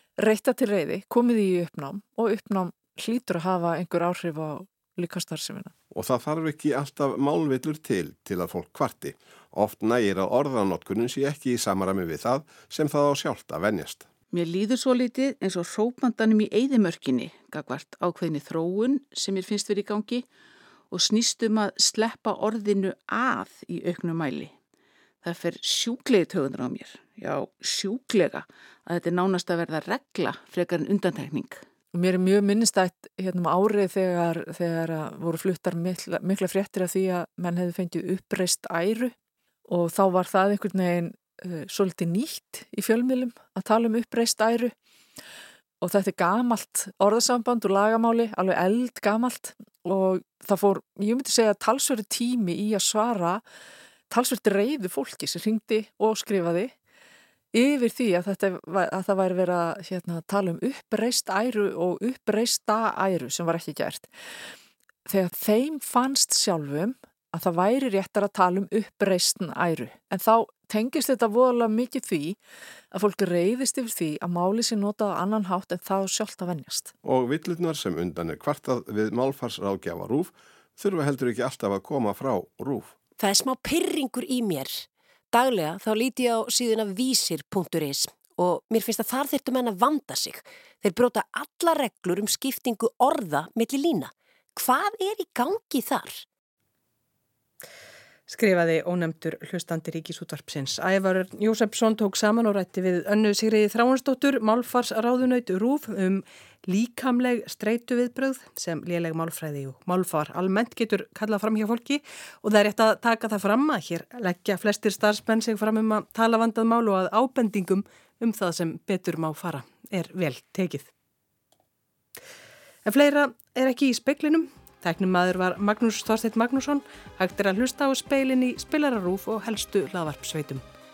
reyta til reyði, komið í uppnám og uppnám hlýtur að hafa einhver áhrif á líka starfsemina. Og það þarf ekki alltaf málvillur til til að fólk kvarti. Oft nægir að orðanotkunin sé ekki í samarami við það sem það á sjálft að venjast. Mér líður svo litið eins og hrópandanum í eigðimörkinni, gagvart ákveðinni þróun sem mér finnst verið í gangi og snýstum að sleppa orðinu að í auknum mæli. Það fer sjúklegi tögunar á mér, já sjúklega. Að þetta er nánast að verða regla frekar en undantekning. Og mér er mjög minnistætt hérna um árið þegar, þegar voru fluttar mikla, mikla fréttir af því að menn hefði fengið uppreist æru. Og þá var það einhvern veginn uh, svolítið nýtt í fjölmiðlum að tala um uppreist æru. Og þetta er gamalt orðasamband og lagamáli, alveg eld gamalt og það fór, ég myndi segja talsverði tími í að svara talsverði reyðu fólki sem ringdi og skrifaði yfir því að, þetta, að það væri verið að hérna, tala um uppreist æru og uppreista æru sem var ekki gert. Þegar þeim fannst sjálfum að það væri réttar að tala um uppreistn æru. En þá tengist þetta voðalega mikið því að fólk reyðist yfir því að máli sér notað á annan hátt en þá sjálft að vennjast. Og villurnar sem undan er kvartað við málfarsráðgjafa rúf þurfa heldur ekki alltaf að koma frá rúf. Það er smá pyrringur í mér Daglega þá líti ég á síðuna vísir.is og mér finnst að þar þurftum henn að vanda sig. Þeir bróta alla reglur um skiptingu orða millir lína. Hvað er í gangi þar? Skrifaði ónemtur hlustandi ríkisútvarpsins. Ævar Jósefsson tók saman og rætti við önnu Sigriði Þráinsdóttur, málfars ráðunöyt Rúf um líkamleg streitu viðbröð sem léleg málfræði og málfar almennt getur kallað fram hjá fólki og það er rétt að taka það fram að hér leggja flestir starfsmenn sig fram um að tala vandað mál og að ábendingum um það sem betur má fara er vel tekið. En fleira er ekki í speklinum. Tæknum maður var Magnús Þorsteit Magnússon, hægt er að hlusta á speilin í spilararúf og helstu laðvarpsveitum.